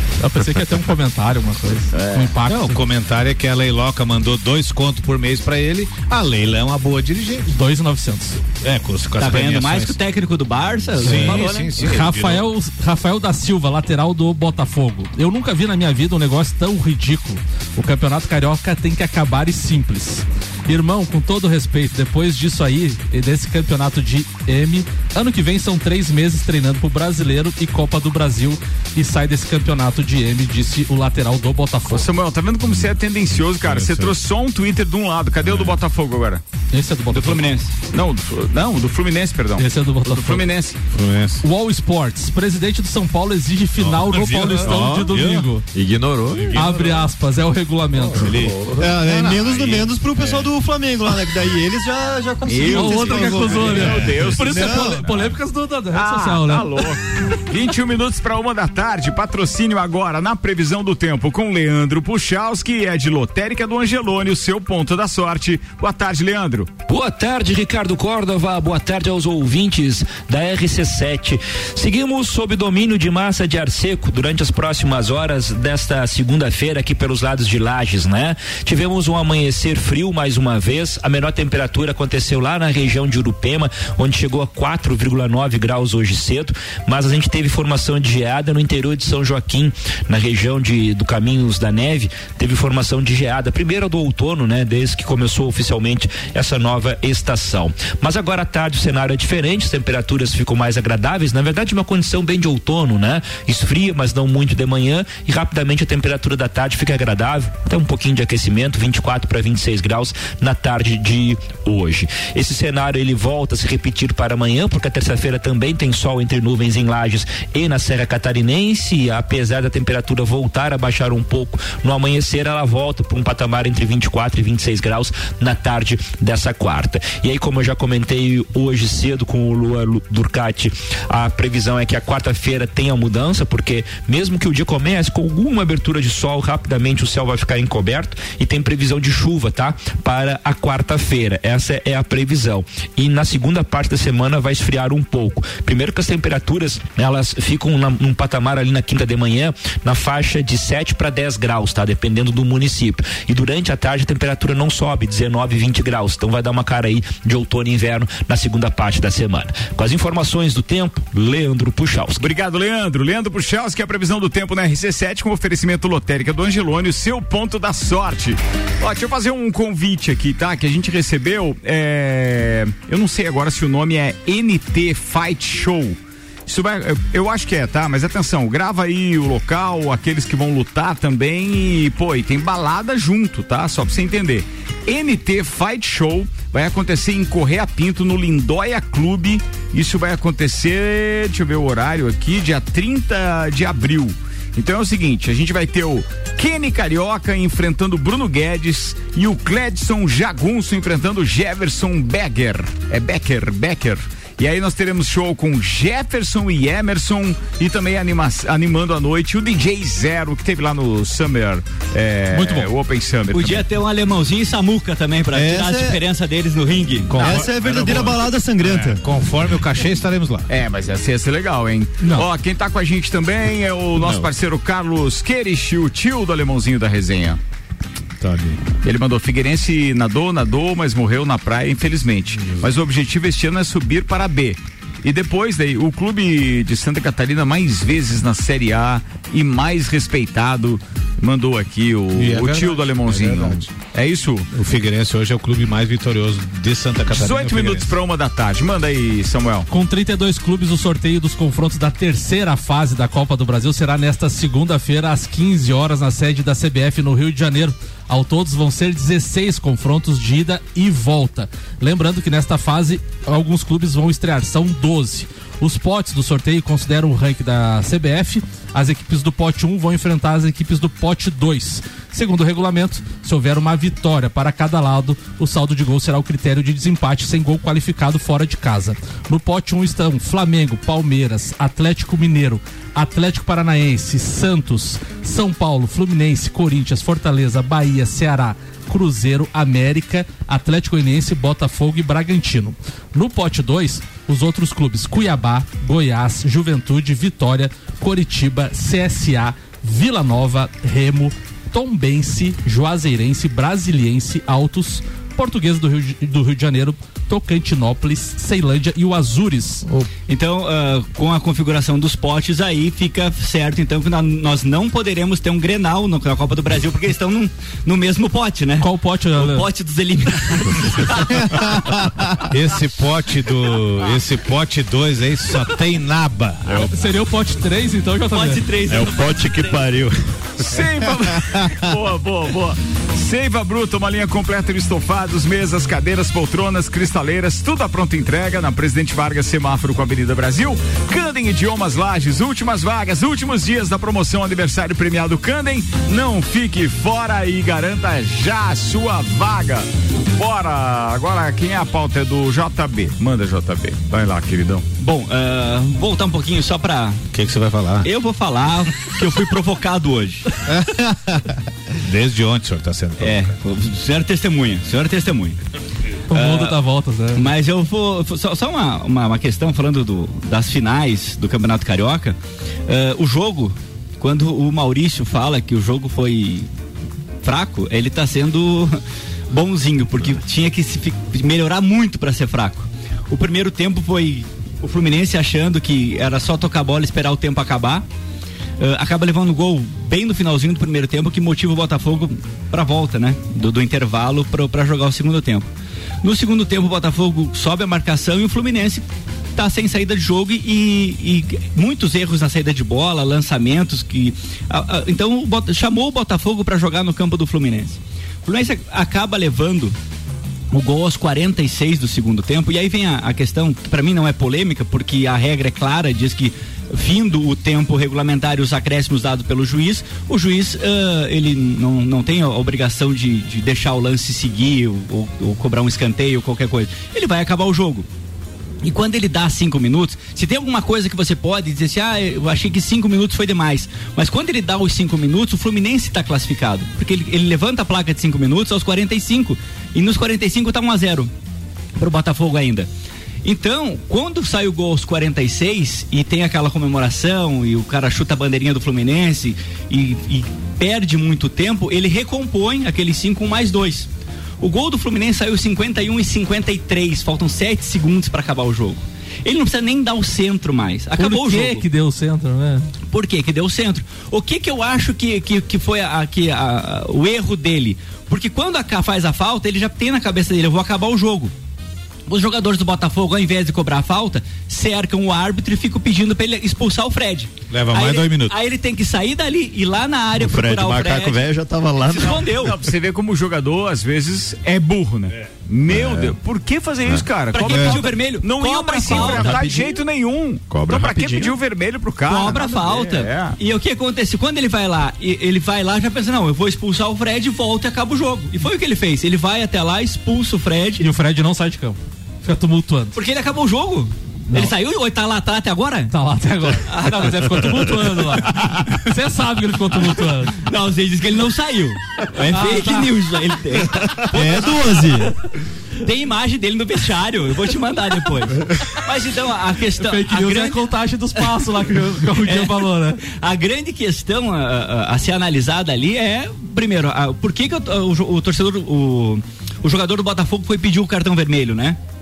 Eu pensei que ia ter um comentário, alguma coisa. Um impacto. Não, o comentário é que a Leiloca mandou dois contos por mês pra ele. A Leila é uma boa dirigente. Dois novecentos. É, com, com as Tá ganhando mais que o técnico do Barça? Sim, Falou, sim, né? sim. Rafael, Rafael da Silva, lateral do Botafogo. Eu nunca vi na minha vida um negócio tão ridículo. O Campeonato Carioca tem que acabar e simples. Irmão, com todo respeito, depois disso aí, e desse campeonato de M, ano que vem são três meses treinando pro Brasileiro e Copa do Brasil e sai desse campeonato de M, disse o lateral do Botafogo. Ô Samuel, tá vendo como você é tendencioso, cara? Você trouxe só um Twitter de um lado. Cadê o do Botafogo agora? Esse é do Botafogo. Do Fluminense. Não, do, não, do Fluminense, perdão. Esse é do Botafogo. Do Fluminense. Wall Sports, presidente do São Paulo exige final no viu? Paulistão Ó, de domingo. Ignorou. Abre aspas, é o regulamento. É, é menos do menos pro pessoal do Flamengo lá, né? Que daí eles já, já conseguiram. O outro que acusou, né? Meu Deus Por isso é céu. pole- polêmicas do, da, da rede Ah, social, né? tá louco. 21 minutos para uma da tarde. Patrocínio agora na previsão do tempo com Leandro Puchalski, é de Lotérica do Angelone, o seu ponto da sorte. Boa tarde, Leandro. Boa tarde, Ricardo Córdova. Boa tarde aos ouvintes da RC7. Seguimos sob domínio de massa de ar seco durante as próximas horas desta segunda-feira aqui pelos lados de Lages, né? Tivemos um amanhecer frio mais uma vez. A menor temperatura aconteceu lá na região de Urupema, onde chegou a 4,9 graus hoje cedo, mas a gente teve formação de geada no interior de São Joaquim, na região de do Caminhos da Neve, teve formação de geada, primeira do outono, né, desde que começou oficialmente essa nova estação. Mas agora à tarde o cenário é diferente, as temperaturas ficam mais agradáveis, na verdade uma condição bem de outono, né? Esfria, mas não muito de manhã e rapidamente a temperatura da tarde fica agradável, até um pouquinho de aquecimento, 24 para 26 graus na tarde de hoje. Esse cenário ele volta a se repetir para amanhã, porque a terça-feira também tem sol entre nuvens em Lages e na Serra Catarinense, apesar da temperatura voltar a baixar um pouco no amanhecer, ela volta para um patamar entre 24 e 26 graus na tarde dessa quarta. E aí, como eu já comentei hoje cedo com o Lua Lu- Durcati, a previsão é que a quarta-feira tenha mudança, porque mesmo que o dia comece com alguma abertura de sol, rapidamente o céu vai ficar encoberto e tem previsão de chuva, tá? Para a quarta-feira. Essa é a previsão. E na segunda parte da semana vai esfriar um pouco. Primeiro que as temperaturas, elas ficam na- num patamar ali na quinta de manhã, na faixa de 7 para 10 graus, tá? Dependendo do município. E durante a tarde a temperatura não sobe, 19, 20 graus. Então vai dar uma cara aí de outono e inverno na segunda parte da semana. Com as informações do tempo, Leandro Puchalski. Obrigado, Leandro. Leandro Puchalski, a previsão do tempo na RC7 com oferecimento lotérica do Angelone, o seu ponto da sorte. Ó, deixa eu fazer um convite aqui, tá? Que a gente recebeu, é... eu não sei agora se o nome é NT Fight Show. Isso vai, eu- acho que é, tá? Mas atenção, grava aí o local, aqueles que vão lutar também e, pô, e tem balada junto, tá? Só pra você entender. NT Fight Show vai acontecer em Correia Pinto, no Lindóia Clube. Isso vai acontecer, deixa eu ver o horário aqui, dia 30 de abril. Então é o seguinte, a gente vai ter o Kenny Carioca enfrentando o Bruno Guedes e o Cledson Jagunço enfrentando Jefferson Becker. É Becker, Becker. E aí nós teremos show com Jefferson e Emerson e também anima animando a noite o DJ Zero que teve lá no Summer, é, Muito bom. o Open Summer. Podia ter um alemãozinho e Samuca também pra tirar a Essa é- diferença deles no ringue. Essa é a verdadeira balada sangrenta. conforme o cachê estaremos lá. É, mas essa ia ser legal, hein? Ó, quem tá com a gente também é o nosso Não. parceiro Carlos Querich, o tio do alemãozinho da resenha. Tá. Ele mandou Figueirense nadou, nadou, mas morreu na praia, infelizmente. Mas o objetivo este ano é subir para a B. E depois, daí, o clube de Santa Catarina mais vezes na Série A e mais respeitado, mandou aqui o, é o tio verdade, do alemãozinho. é. É, isso? O Figueirense hoje é o clube mais vitorioso de Santa Catarina. 18 minutos para uma da tarde. Manda aí, Samuel. Com 32 clubes, o sorteio dos confrontos da terceira fase da Copa do Brasil será nesta segunda-feira, às 15 horas, na sede da CBF no Rio de Janeiro. Ao todos vão ser 16 confrontos de ida e volta. Lembrando que nesta fase, alguns clubes vão estrear, são 12. Os potes do sorteio consideram o ranking da CBF. As equipes do pote 1 vão enfrentar as equipes do pote 2. Segundo o regulamento, se houver uma vitória para cada lado, o saldo de gol será o critério de desempate sem gol qualificado fora de casa. No pote 1 estão Flamengo, Palmeiras, Atlético Mineiro, Atlético Paranaense, Santos, São Paulo, Fluminense, Corinthians, Fortaleza, Bahia, Ceará, Cruzeiro, América, Atlético Goianiense, Botafogo e Bragantino. No pote 2, os outros clubes Cuiabá, Goiás, Juventude, Vitória, Coritiba, CSA, Vila Nova, Remo, Tombense, Juazeirense, Brasiliense, Altos, Portuguesa do Rio, de- do Rio de Janeiro, Tocantinópolis, Ceilândia e o Azures. Então, ah, com a configuração dos potes aí, fica certo então que nós não poderemos ter um Grenal no- na Copa do Brasil, porque eles estão num- no mesmo pote, né? Qual pote? O pote dos eliminados. Esse pote do. Esse pote 2 aí só tem naba. Seria o pote 3, então, já Pote 3. É o pote que pariu. Seiva. boa, boa, boa. Seiva Bruta, uma linha completa de estofados, mesas, cadeiras, poltronas, cristaleiras, tudo à pronta entrega na Presidente Vargas, semáforo com a Avenida Brasil. Candem Idiomas Lages, últimas vagas, últimos dias da promoção aniversário premiado Candem. Não fique fora e garanta já a sua vaga. Bora! Agora quem é a pauta é do JB. Manda JB. Vai lá, queridão. Bom, ah, voltar um pouquinho só pra. O que que você vai falar? Eu vou falar que eu fui provocado hoje. Desde ontem o senhor está sendo É, o senhor é testemunha, o senhor é testemunha. O mundo Ah, dá voltas, né? Mas eu vou. Só, só uma, uma, uma questão falando do- das finais do Campeonato Carioca. Ah, o jogo, quando o Maurício fala que o jogo foi fraco, ele tá sendo bonzinho, porque tinha que se melhorar muito para ser fraco. O primeiro tempo foi o Fluminense achando que era só tocar a bola e esperar o tempo acabar. Ah, acaba levando o gol bem no finalzinho do primeiro tempo que motiva o Botafogo para volta, né? Do, do intervalo para jogar o segundo tempo. No segundo tempo o Botafogo sobe a marcação e o Fluminense tá sem saída de jogo e, e muitos erros na saída de bola, lançamentos que então o chamou o Botafogo para jogar no campo do Fluminense. O Fluminense acaba levando o gol aos 46 do segundo tempo. E aí vem a, a questão, que para mim não é polêmica, porque a regra é clara, diz que vindo o tempo regulamentar e os acréscimos dados pelo juiz, o juiz ah, ele não, não tem a obrigação de, de deixar o lance seguir ou, ou- ou cobrar um escanteio ou qualquer coisa. Ele vai acabar o jogo. E quando ele dá cinco minutos, se tem alguma coisa que você pode dizer assim, ah, eu achei que cinco minutos foi demais. Mas quando ele dá os cinco minutos, o Fluminense está classificado. Porque ele, ele levanta a placa de cinco minutos aos 45. E nos 45 tá 1 a 0 para o Botafogo ainda. Então, quando sai o gol aos 46 e tem aquela comemoração e o cara chuta a bandeirinha do Fluminense e, e perde muito tempo, ele recompõe aqueles 5 mais 2. O gol do Fluminense saiu 51 e 53, faltam 7 segundos para acabar o jogo. Ele não precisa nem dar o centro mais. Acabou Por o que jogo. que deu o centro, né? Por quê? Que deu o centro. O que que eu acho que, que, que foi a, que a- o erro dele? Porque quando a faz a falta, ele já tem na cabeça dele, eu vou acabar o jogo. Os jogadores do Botafogo, ao invés de cobrar a falta, cercam o árbitro e ficam pedindo pra ele expulsar o Fred. Leva Aí mais ele- dois minutos. Aí ele tem que sair dali, ir lá na área O Fred, procurar o macaco Fred. velho, já tava lá. Se escondeu. Não, pra você ver como o jogador, às vezes, é burro, né? Meu Deus, por que fazer isso, cara? Pra que pedir o vermelho? Não ia Cobra mais se enfrentar de jeito nenhum. Cobra então, pra que rapidinho. pedir o vermelho pro cara? Cobra a Nada falta. é. E o que acontece? Quando ele vai lá, e- ele vai lá já pensa, não, eu vou expulsar o Fred, volta e acaba o jogo. E foi o que ele fez. Ele vai até lá, expulsa o Fred. E o Fred não sai de campo. Fica tumultuando. Porque ele acabou o jogo. Ele saiu ou tá lá, tá lá até agora? Tá lá até agora. Ah, não, mas ele ficou tumultuando lá. Você sabe que ele ficou tumultuando. Não, você diz que ele não saiu. É Ah, fake tá. news. Ele tem. É 12. Tem imagem dele no vestiário. Eu vou te mandar depois. Mas então, a questão. Fake a news é grande- a contagem dos passos lá que, o- que o Rudinho É. falou, né? A grande questão a, a- a ser analisada ali é, primeiro, a- por que, que o, o o torcedor, o, o jogador do Botafogo foi pedir o cartão vermelho, né?